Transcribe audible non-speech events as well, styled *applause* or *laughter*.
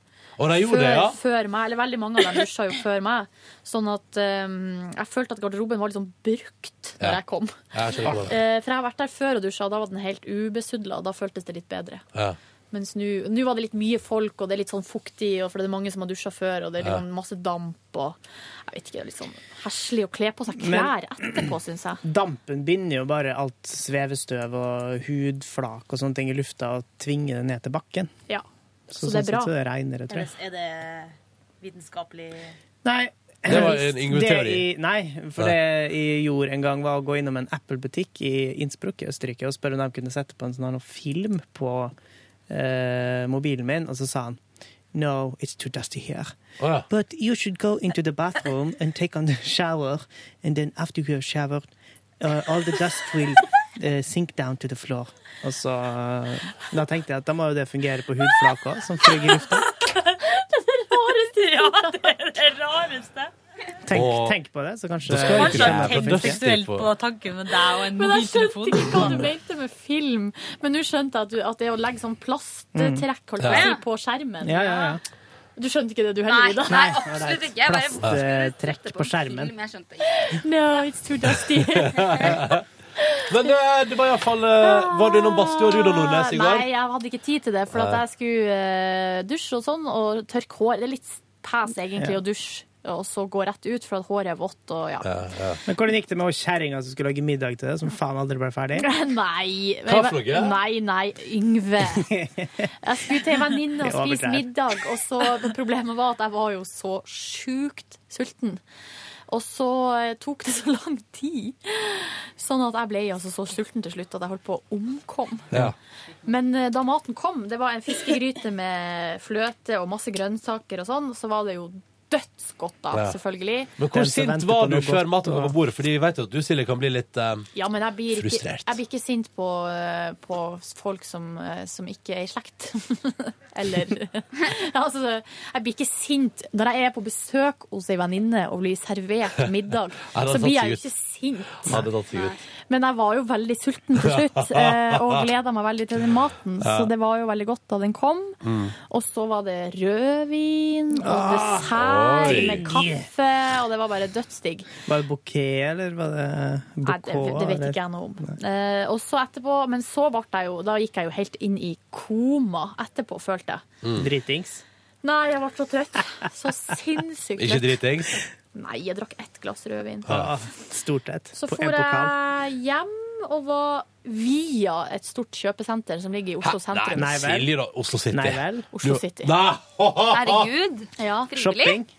Og de gjorde det, ja. før meg, eller veldig mange av dem dusja jo før meg. Sånn at eh, jeg følte at garderoben var litt sånn brukt når Ja. jeg kom. Ja, jeg skjønner hva du Eh, for jeg har vært der før og dusja, og da var den helt ubesudla. Da føltes det litt bedre. Ja. Mens nå nå var det litt mye folk, og det er litt sånn fuktig, og for det er mange som har dusja før, og det er Ja. liksom masse damp og Jeg vet ikke, det er litt sånn heslig å kle på seg Men- klær etterpå, syns jeg. Dampen binder jo bare alt svevestøv og hudflak og sånne ting i lufta og tvinger det ned til bakken. Ja. Så, sånn sett så er det reinere, tror jeg. Eller er det vitenskapelig Nei. Det var en Yngve-teori. Det i- Nei, for det jeg gjorde en gang, var å gå innom en Apple-butikk i Innsbruck i Østerrike og spørre om de kunne sette på en sånn her film på eh, mobilen min, og så sa han No, it's too dusty here. But you should go into the bathroom and take on the shower, and then after you have showered, uh, all the dust will uh, sink down to the floor. Og så eh, Da tenkte jeg at da må jo det fungere på hudflaka, som flyr i lufta. rareste? Ja, det er det rareste. Tenk, tenk på det, så kanskje Da skal jeg ikke Kanskje kjenne han på tenkte dusty seksuelt på- på tanken med deg og en Men jeg skjønte mobiltelefon. ikke hva du mente med film. Men nå skjønte jeg at, du, at det er å legge sånn plasttrekk holdt på, å si, Mm. på skjermen Ja, ja, ja. Du skjønte ikke det du Nei, heller, Ida? nei, absolutt ikke. Jeg bare Plasttrekk på skjermen. film, jeg skjønte ikke. No, it's too dusty. *laughs* Men eh, det var iallfall uh, Var du innom Bastø og Rudolf Nordnes i går? Ah, Nei, jeg hadde ikke tid til det, for at Nei. jeg skulle eh, dusje og sånn, og tørke hår. Det er litt pes, egentlig, Ja. å dusje. Og så gå rett ut, for at håret er vått. og ja. Men hvordan gikk det med hun kjerringa som skulle lage middag til deg, som faen aldri ble *laughs* ferdig? Nei. Hva for noe? Nei, nei, Yngve. Jeg skulle til en venninne og Jeg spise overtrer. middag, og så men problemet var at jeg var jo så sjukt sulten. Og så eh, tok det så lang tid, sånn at jeg ble altså så sulten til slutt at jeg holdt på å omkomme. Men eh, da maten kom, det var en fiskegryte med fløte og masse grønnsaker og sånn, så var det jo dødsgodt da, Ja. selvfølgelig. Men hvor sint var du før maten var på bordet? Fordi jeg vet jo at du, Silje, kan bli litt eh, Ja, men jeg blir ikke, Frustrert. jeg blir ikke sint på, eh, på folk som, eh, som ikke er i slekt. *laughs* Eller *laughs* Altså, jeg blir ikke sint når jeg er på besøk hos ei venninne og blir *laughs* servert middag. Nei, det hadde så blir jeg tatt jo seg ikke sint. Hadde tatt seg ut. Men jeg var jo veldig sulten *laughs* til slutt, eh, og gleda meg veldig til den maten. Ja. Så det var jo veldig godt da den kom. Mm. Og så var det rødvin og Ah, dessert oi. med kaffe, og det var bare dødsdigg. Var det bouquet, eller var det Nei, bouquet? det, det vet ikke jeg noe om. Eh, og så etterpå, men så ble jeg jo Da gikk jeg jo helt inn i koma etterpå, følte jeg. Dritings. Nei, jeg ble så trøtt. Så sinnssykt Ikke trøtt. dritings? Nei, jeg drakk ett glass rødvin. Ja, stort et. Så På for en pokal. jeg hjem og var via et stort kjøpesenter som ligger i Oslo sentrum. Nei, Silje, da. Oslo City. Nei vel. Oslo Du- City. Nei! Herregud. Ja. Shopping?